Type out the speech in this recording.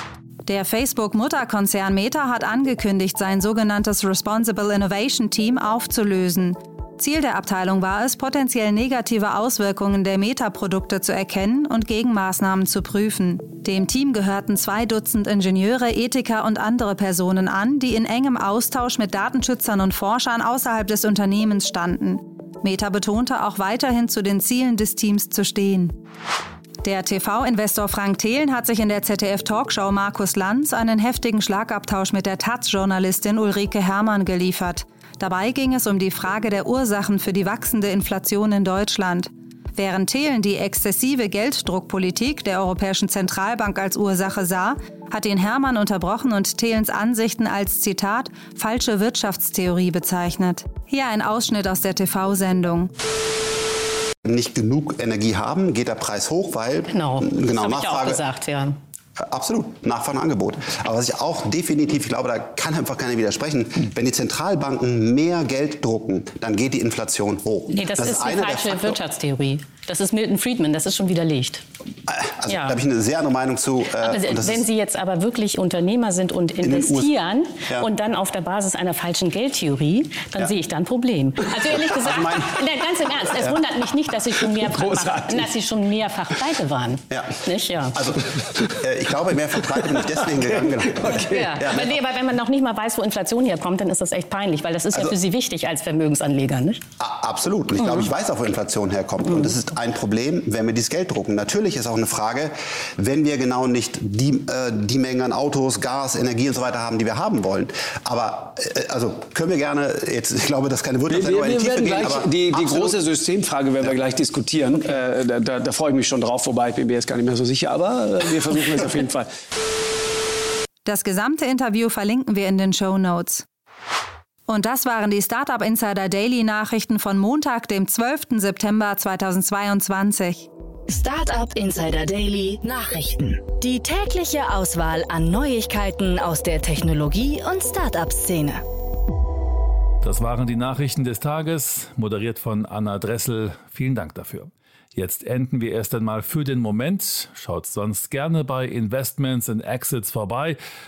Der Facebook-Mutterkonzern Meta hat angekündigt, sein sogenanntes Responsible Innovation Team aufzulösen. Ziel der Abteilung war es, potenziell negative Auswirkungen der Meta-Produkte zu erkennen und Gegenmaßnahmen zu prüfen. Dem Team gehörten zwei Dutzend Ingenieure, Ethiker und andere Personen an, die in engem Austausch mit Datenschützern und Forschern außerhalb des Unternehmens standen. Meta betonte auch weiterhin zu den Zielen des Teams zu stehen. Der TV-Investor Frank Thelen hat sich in der ZDF-Talkshow Markus Lanz einen heftigen Schlagabtausch mit der Taz-Journalistin Ulrike Herrmann geliefert. Dabei ging es um die Frage der Ursachen für die wachsende Inflation in Deutschland. Während Thelen die exzessive Gelddruckpolitik der Europäischen Zentralbank als Ursache sah, hat ihn Hermann unterbrochen und Thelens Ansichten als Zitat falsche Wirtschaftstheorie bezeichnet. Hier ein Ausschnitt aus der TV-Sendung nicht genug Energie haben, geht der Preis hoch, weil genau, genau das Nachfrage, ich auch gesagt, ja. Absolut, Nachfrage und Angebot. Aber was ich auch definitiv, ich glaube, da kann einfach keiner widersprechen, wenn die Zentralbanken mehr Geld drucken, dann geht die Inflation hoch. Nee, das, das ist, ist eine falsche Wirtschaftstheorie. Das ist Milton Friedman, das ist schon widerlegt. Also, ja. da habe ich eine sehr andere Meinung zu. Äh, wenn Sie jetzt aber wirklich Unternehmer sind und investieren ja. und dann auf der Basis einer falschen Geldtheorie, dann ja. sehe ich da ein Problem. Also ehrlich also gesagt, also mein, ganz im Ernst, es wundert mich nicht, dass Sie schon mehrfach, dass Sie schon mehrfach pleite waren. Ja. Nicht? ja. Also äh, ich glaube, mehrfach pleite bin ich deswegen gegangen. Genau. Okay. Aber, nee, aber wenn man noch nicht mal weiß, wo Inflation herkommt, dann ist das echt peinlich, weil das ist also, ja für Sie wichtig als Vermögensanleger. Nicht? Absolut. Und ich glaube, mhm. ich weiß auch, wo Inflation herkommt. Mhm. Und das ist ein Problem, wenn wir dieses Geld drucken. Natürlich ist auch eine Frage, wenn wir genau nicht die, äh, die Menge an Autos, Gas, Energie und so weiter haben, die wir haben wollen. Aber äh, also können wir gerne jetzt, ich glaube, das ist keine Wirtschaftssendung, wir, wir, wir werden gehen, die, die große Systemfrage werden ja. wir gleich diskutieren. Äh, da, da, da, freue ich mich schon drauf, wobei ich bin mir jetzt gar nicht mehr so sicher, aber äh, wir versuchen es auf jeden Fall. Das gesamte Interview verlinken wir in den Show Notes. Und das waren die Startup Insider Daily Nachrichten von Montag, dem 12. September 2022. Startup Insider Daily Nachrichten. Die tägliche Auswahl an Neuigkeiten aus der Technologie- und Startup-Szene. Das waren die Nachrichten des Tages, moderiert von Anna Dressel. Vielen Dank dafür. Jetzt enden wir erst einmal für den Moment. Schaut sonst gerne bei Investments and Exits vorbei.